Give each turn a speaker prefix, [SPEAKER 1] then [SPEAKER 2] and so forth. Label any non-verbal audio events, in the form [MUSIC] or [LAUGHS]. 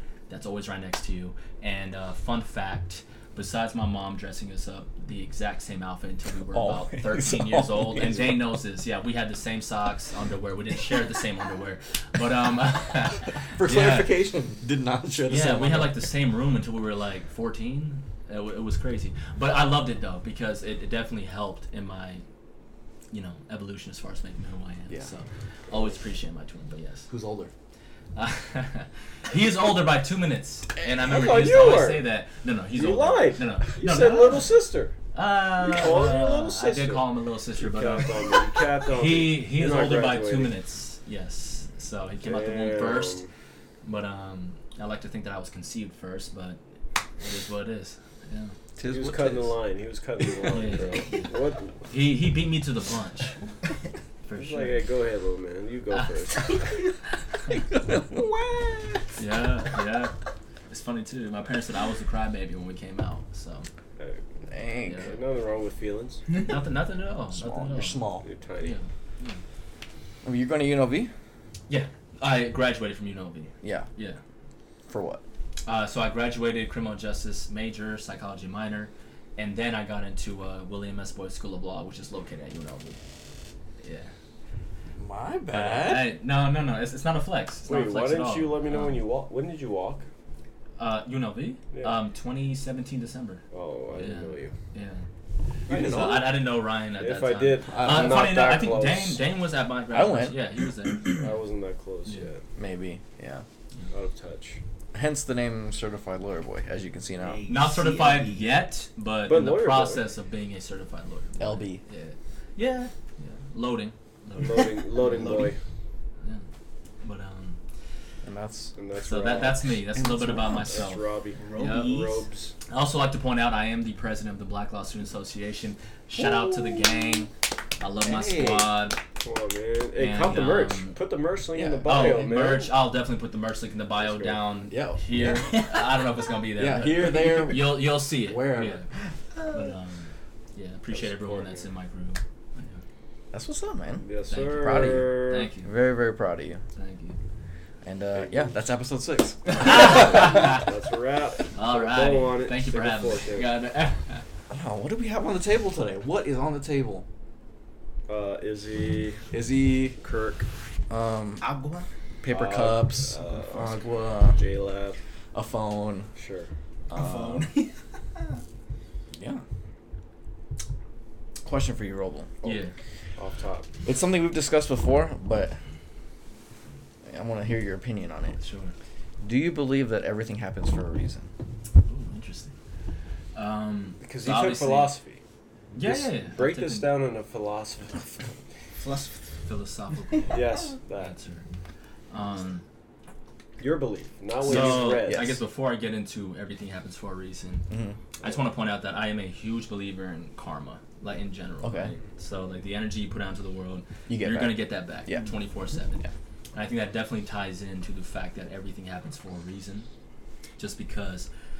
[SPEAKER 1] that's always right next to you. And uh, fun fact, besides my mom dressing us up the exact same outfit until we were about 13 years old, and
[SPEAKER 2] always.
[SPEAKER 1] Dane knows this. Yeah, we had the same socks, underwear. We didn't share the same underwear, but um, [LAUGHS]
[SPEAKER 2] For [LAUGHS]
[SPEAKER 1] yeah.
[SPEAKER 2] clarification, did not share the
[SPEAKER 1] Yeah, we had like the same room until we were like 14. It, w- it was crazy, but I loved it though because it, it definitely helped in my, you know, evolution as far as making who I am.
[SPEAKER 2] Yeah.
[SPEAKER 1] So, always appreciate my twin. But yes.
[SPEAKER 2] Who's older? [LAUGHS] [LAUGHS]
[SPEAKER 1] he is older by two minutes, and I remember
[SPEAKER 3] thought
[SPEAKER 1] he used
[SPEAKER 3] you
[SPEAKER 1] to always
[SPEAKER 3] were.
[SPEAKER 1] say that. No, no, he's
[SPEAKER 3] You
[SPEAKER 1] older.
[SPEAKER 3] lied.
[SPEAKER 1] No, no,
[SPEAKER 3] You
[SPEAKER 1] no,
[SPEAKER 3] said
[SPEAKER 1] no.
[SPEAKER 3] little sister.
[SPEAKER 1] Uh,
[SPEAKER 3] You called her little sister.
[SPEAKER 1] I
[SPEAKER 3] sister.
[SPEAKER 1] did call him a little sister, but uh,
[SPEAKER 3] capped on me. Capped on me.
[SPEAKER 1] he he
[SPEAKER 3] You're
[SPEAKER 1] is
[SPEAKER 3] not
[SPEAKER 1] older by two
[SPEAKER 3] graduating.
[SPEAKER 1] minutes. Yes, so he came out the womb
[SPEAKER 3] Damn.
[SPEAKER 1] first. But um, I like to think that I was conceived first, but it is what it is. Yeah.
[SPEAKER 2] Tis
[SPEAKER 3] He was
[SPEAKER 2] what
[SPEAKER 3] cutting the line. He was cutting the line, bro. [LAUGHS] What?
[SPEAKER 1] He he beat me to the punch. [LAUGHS] For
[SPEAKER 3] He's
[SPEAKER 1] sure.
[SPEAKER 3] like, hey, go ahead, little man. You go [LAUGHS] first.
[SPEAKER 1] yeah, yeah. It's funny too. My parents said I was a crybaby when we came out, so
[SPEAKER 3] Hey,
[SPEAKER 2] Dang.
[SPEAKER 1] Yeah.
[SPEAKER 3] nothing wrong with feelings.
[SPEAKER 1] nothing, nothing at all.
[SPEAKER 2] Small.
[SPEAKER 1] Nothing at all.
[SPEAKER 2] You're small.
[SPEAKER 3] You're tiny.
[SPEAKER 1] Yeah. yeah.
[SPEAKER 2] I you're going to UNLV?
[SPEAKER 1] Yeah. I graduated from UNLV.
[SPEAKER 2] Yeah.
[SPEAKER 1] Yeah.
[SPEAKER 2] For what?
[SPEAKER 1] Uh, so I graduated criminal justice major, psychology minor, and then I got into uh, William S. Boyd School of Law, which is located at UNLV. Yeah.
[SPEAKER 2] My
[SPEAKER 1] But, uh, hey, no, no, no. It's, it's not a flex. It's not
[SPEAKER 3] Wait,
[SPEAKER 1] a
[SPEAKER 3] why
[SPEAKER 1] flex at
[SPEAKER 3] didn't you let me know
[SPEAKER 1] Um,
[SPEAKER 3] when you walk? When did you walk?
[SPEAKER 1] Uh, UNLV?
[SPEAKER 3] Yeah.
[SPEAKER 1] Um, 2017 December.
[SPEAKER 3] Oh, I didn't
[SPEAKER 1] Yeah.
[SPEAKER 3] know you.
[SPEAKER 1] Yeah.
[SPEAKER 2] You didn't
[SPEAKER 1] So
[SPEAKER 2] know?
[SPEAKER 1] I, I didn't know Ryan at
[SPEAKER 3] If
[SPEAKER 1] that time.
[SPEAKER 3] did,
[SPEAKER 2] Uh,
[SPEAKER 1] Uh,
[SPEAKER 3] I'm not
[SPEAKER 1] funny enough,
[SPEAKER 3] that
[SPEAKER 1] I think
[SPEAKER 3] close.
[SPEAKER 1] Dane, Dane was at my
[SPEAKER 2] I went.
[SPEAKER 1] Yeah, he was there.
[SPEAKER 3] I wasn't that close
[SPEAKER 1] Yeah.
[SPEAKER 3] yet.
[SPEAKER 2] Maybe. Yeah.
[SPEAKER 3] Out of touch.
[SPEAKER 2] Hence the name Certified Lawyer Boy, as you can see now.
[SPEAKER 4] Hey.
[SPEAKER 1] Not certified yet, but,
[SPEAKER 3] But
[SPEAKER 1] in the
[SPEAKER 3] lawyer boy.
[SPEAKER 1] process of being a certified lawyer.
[SPEAKER 2] LB.
[SPEAKER 1] Yeah. Yeah. Yeah. Loading. Loading.
[SPEAKER 3] Loading, [LAUGHS] loading boy.
[SPEAKER 1] Yeah. But um.
[SPEAKER 2] And that's.
[SPEAKER 3] And that's
[SPEAKER 1] So
[SPEAKER 3] Rob.
[SPEAKER 1] that that's me. That's a little bit about
[SPEAKER 2] Rob.
[SPEAKER 1] myself.
[SPEAKER 3] That's Robbie.
[SPEAKER 4] Robies.
[SPEAKER 3] Robes.
[SPEAKER 1] I also like to point out I am the president of the Black Law Student Association. Shout out to the gang. I love my
[SPEAKER 2] Hey.
[SPEAKER 1] squad.
[SPEAKER 3] Come on, man. Hey,
[SPEAKER 1] And,
[SPEAKER 3] cop the merch.
[SPEAKER 1] um,
[SPEAKER 3] Put the merch link in the bio,
[SPEAKER 1] oh,
[SPEAKER 3] man.
[SPEAKER 1] merch. I'll definitely put the merch link in the bio down
[SPEAKER 2] Yeah.
[SPEAKER 1] here. [LAUGHS] I don't know if it's gonna be there.
[SPEAKER 2] Yeah, here, there. [LAUGHS]
[SPEAKER 1] You'll you'll see it.
[SPEAKER 2] Wherever.
[SPEAKER 1] Yeah. But um, yeah, appreciate
[SPEAKER 3] That's
[SPEAKER 1] everyone
[SPEAKER 3] cool,
[SPEAKER 1] that's
[SPEAKER 3] man.
[SPEAKER 1] in my group.
[SPEAKER 2] That's what's up, man.
[SPEAKER 3] Yes,
[SPEAKER 1] Thank you.
[SPEAKER 3] sir.
[SPEAKER 2] Proud of you.
[SPEAKER 1] Thank you.
[SPEAKER 2] Very, very proud of you.
[SPEAKER 1] Thank you.
[SPEAKER 2] And uh, yeah, that's episode six. [LAUGHS]
[SPEAKER 3] That's a wrap.
[SPEAKER 1] All
[SPEAKER 3] Put a
[SPEAKER 1] right.
[SPEAKER 3] bow on it.
[SPEAKER 1] Thank you for
[SPEAKER 3] Stick a
[SPEAKER 1] having me.
[SPEAKER 3] fork.
[SPEAKER 1] God,
[SPEAKER 2] Oh, what do we have on the table today? What is on the table?
[SPEAKER 3] Uh, Izzy,
[SPEAKER 2] Izzy,
[SPEAKER 3] Kirk,
[SPEAKER 2] um,
[SPEAKER 4] Agua.
[SPEAKER 2] paper
[SPEAKER 3] Uh,
[SPEAKER 2] cups,
[SPEAKER 3] uh,
[SPEAKER 2] agua,
[SPEAKER 3] J Lab.
[SPEAKER 2] a phone.
[SPEAKER 3] Sure.
[SPEAKER 4] A
[SPEAKER 2] um,
[SPEAKER 4] phone. [LAUGHS]
[SPEAKER 2] Yeah. Question for you, Robel.
[SPEAKER 1] yeah.
[SPEAKER 3] Off top.
[SPEAKER 2] It's something we've discussed before, but I want to hear your opinion on it.
[SPEAKER 1] Sure.
[SPEAKER 2] Do you believe that everything happens for a reason?
[SPEAKER 1] Ooh, interesting. Um,
[SPEAKER 3] Because
[SPEAKER 1] so
[SPEAKER 3] you took philosophy.
[SPEAKER 1] Yeah,
[SPEAKER 3] This-
[SPEAKER 1] yeah, yeah.
[SPEAKER 3] Break this
[SPEAKER 1] taken
[SPEAKER 3] down into philosophy.
[SPEAKER 4] Philosophy.
[SPEAKER 1] Philosophical. [LAUGHS]
[SPEAKER 3] yes, that.
[SPEAKER 1] answer. Um,
[SPEAKER 3] Your belief, not what
[SPEAKER 1] so
[SPEAKER 3] you've read.
[SPEAKER 2] Yes.
[SPEAKER 1] I guess before I get into everything happens for a reason,
[SPEAKER 2] Mm-hmm.
[SPEAKER 1] I just want to point out that I am a huge believer in karma, like in general.
[SPEAKER 2] Okay.
[SPEAKER 1] Right? So like the energy you put out into the world,
[SPEAKER 2] You get
[SPEAKER 1] are
[SPEAKER 2] back.
[SPEAKER 1] gonna get that back.
[SPEAKER 2] Yeah.
[SPEAKER 1] Twenty four seven.
[SPEAKER 2] Yeah.
[SPEAKER 1] And I think that definitely ties into the fact that everything happens for a reason, just because